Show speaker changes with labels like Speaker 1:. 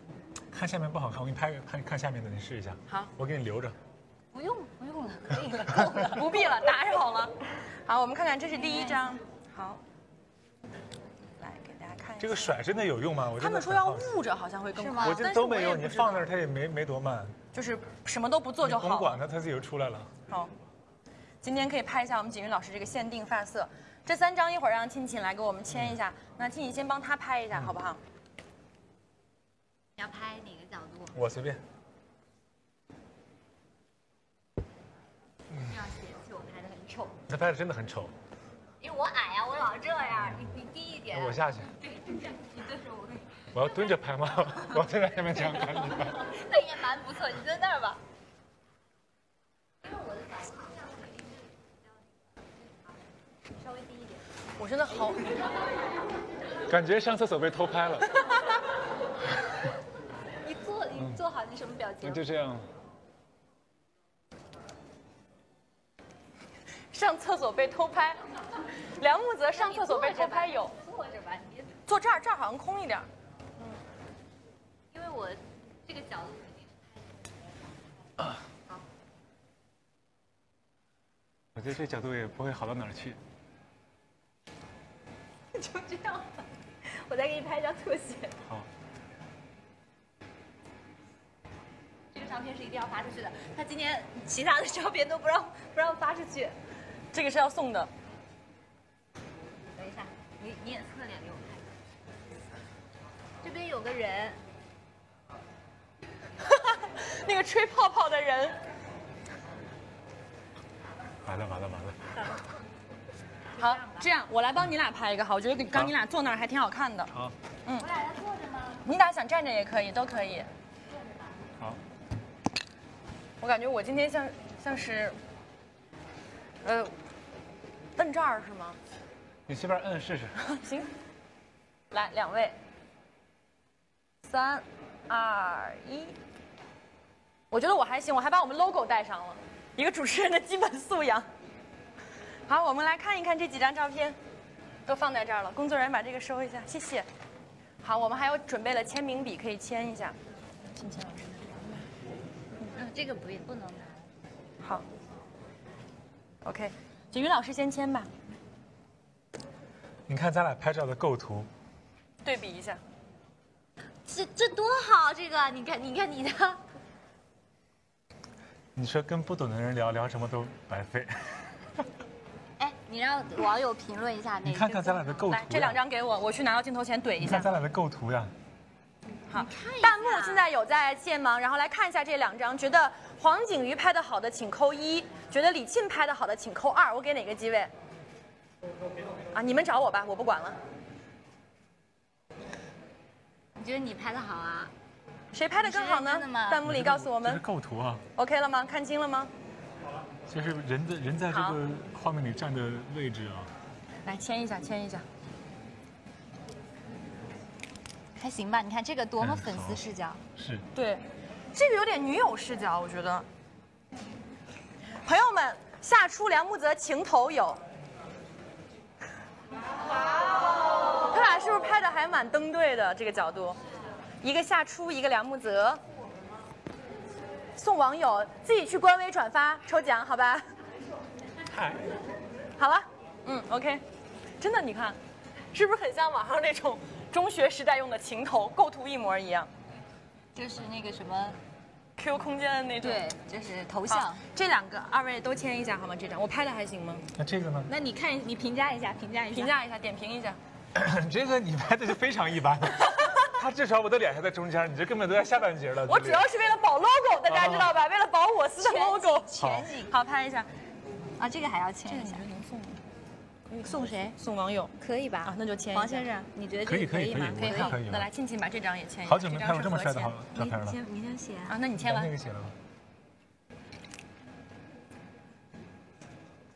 Speaker 1: 看下面不好看，我给你拍个看看下面的，你试一下。
Speaker 2: 好，
Speaker 1: 我给你留着。
Speaker 3: 不用不用了。可以了，够了。
Speaker 2: 不必了，打扰了。好，我们看看这是第一张。好，来给大家看一下。
Speaker 1: 这个甩真的有用吗？
Speaker 2: 他们说要捂着好像会更
Speaker 3: 是吗
Speaker 2: 好，
Speaker 1: 我这
Speaker 2: 但是
Speaker 1: 都没有，你放那儿它也没没多慢，
Speaker 2: 就是什么都不做就好了。
Speaker 1: 甭管它，它自己就出来了。
Speaker 2: 好，今天可以拍一下我们景云老师这个限定发色。这三张一会儿让庆庆来给我们签一下。那庆庆先帮他拍一下，好不好？
Speaker 3: 你要拍哪个角度？
Speaker 1: 我随便。
Speaker 3: 不要嫌弃我拍的很丑，
Speaker 1: 他拍的真的很丑，
Speaker 3: 因为我矮呀，我老这样，你你低一点。
Speaker 1: 我下去，
Speaker 3: 对，你蹲着我。
Speaker 1: 我要蹲着拍吗？我要蹲在下面这样看你拍。
Speaker 3: 那也蛮不错，你蹲那儿吧。因为我的角度稍微低一点。
Speaker 2: 我真的好，
Speaker 1: 感觉上厕所被偷拍了，
Speaker 3: 你做你做好，你什么表情？
Speaker 1: 就这样。
Speaker 2: 上厕所被偷拍。梁木泽上厕所被偷拍有，
Speaker 3: 坐着吧，你别
Speaker 2: 坐这儿，这儿好像空一点嗯。
Speaker 3: 因为我这个角度肯定是拍的。
Speaker 1: 我觉得这角度也不会好到哪儿去。
Speaker 3: 就这样吧，我再给你拍一张特写。
Speaker 1: 好，
Speaker 3: 这个照片是一定要发出去的。他今天其他的照片都不让不让发出去。
Speaker 2: 这个是要送的。
Speaker 3: 等一下，你你也侧脸给我看。这边有个人，
Speaker 2: 那个吹泡泡的人，
Speaker 1: 完了完了完了。
Speaker 2: 好，这样我来帮你俩拍一个好，我觉得刚你俩坐那儿还挺好看的。
Speaker 1: 好，嗯
Speaker 3: 我俩要坐着吗？
Speaker 2: 你俩想站着也可以，都可以。
Speaker 1: 好，
Speaker 2: 我感觉我今天像像是，呃，摁这儿是吗？
Speaker 1: 你随便摁试试。
Speaker 2: 行，来两位，三、二、一。我觉得我还行，我还把我们 logo 带上了，一个主持人的基本素养。好，我们来看一看这几张照片，都放在这儿了。工作人员把这个收一下，谢谢。好，我们还有准备了签名笔，可以签一下。亲亲老师，
Speaker 3: 嗯，这个不不能拿。
Speaker 2: 好。OK，景云老师先签吧，
Speaker 1: 你看咱俩拍照的构图，
Speaker 2: 对比一下。
Speaker 3: 这这多好，这个你看，你看你的。
Speaker 1: 你说跟不懂的人聊聊什么都白费。
Speaker 3: 哎，你让网友评论一下那。
Speaker 1: 你看看咱俩的构图，
Speaker 2: 来，这两张给我，我去拿到镜头前怼一下
Speaker 1: 你看。咱俩的构图呀，
Speaker 2: 好，弹幕现在有在线吗？然后来看一下这两张，觉得黄景瑜拍的好的请扣一，觉得李沁拍的好的请扣二。我给哪个机位？啊，你们找我吧，我不管了。
Speaker 3: 你觉得你拍的好啊？
Speaker 2: 谁拍的更好呢弹幕里告诉我
Speaker 1: 这是
Speaker 2: 们
Speaker 1: 构图啊
Speaker 2: ，，OK 了吗？看清了吗？
Speaker 1: 就是人的人在这个画面里站的位置啊。
Speaker 2: 来签一下，签一下。
Speaker 3: 还行吧，你看这个多么
Speaker 1: 嗯
Speaker 3: 粉丝视角。
Speaker 1: 是，
Speaker 2: 对，这个有点女友视角，我觉得。朋友们，夏初、梁木泽情投有。哇哦他俩是不是拍的还蛮登对的？这个角度，一个夏初，一个梁木泽。送网友自己去官微转发抽奖，好吧？
Speaker 1: 嗨，
Speaker 2: 好了，嗯，OK，真的，你看，是不是很像网上那种中学时代用的情头，构图一模一样
Speaker 3: 就是那个什么
Speaker 2: ，？Q 空间的那种。
Speaker 3: 对，就是头像。，
Speaker 2: 这两个二位都签一下好吗？这张我拍的还行吗？
Speaker 1: 那这个呢？
Speaker 3: 那你看，你评价一下，评价一下。
Speaker 2: 评价一下，点评一下。
Speaker 1: 这个你拍的是非常一般。他至少我的脸还在中间，你这根本都在下半截了。
Speaker 2: 我主要是为了保 logo，大家知道吧？为了保我司的 logo
Speaker 3: 景。全景
Speaker 2: 好，拍一下。
Speaker 3: 啊，这个还要签一下。
Speaker 2: 送
Speaker 3: 谁？
Speaker 2: 送网友
Speaker 3: 可以吧？
Speaker 2: 啊，那就签一下。
Speaker 3: 黄先生，你觉得
Speaker 1: 可以
Speaker 3: 吗？
Speaker 1: 可以可以
Speaker 2: 可以
Speaker 1: 可以，
Speaker 2: 那来，庆庆把这张也签一下。
Speaker 1: 好久没
Speaker 2: 这张是
Speaker 1: 拍过这么帅的好照片了。
Speaker 3: 你先，你先写
Speaker 2: 啊，那你签完
Speaker 1: 那个。写了吗。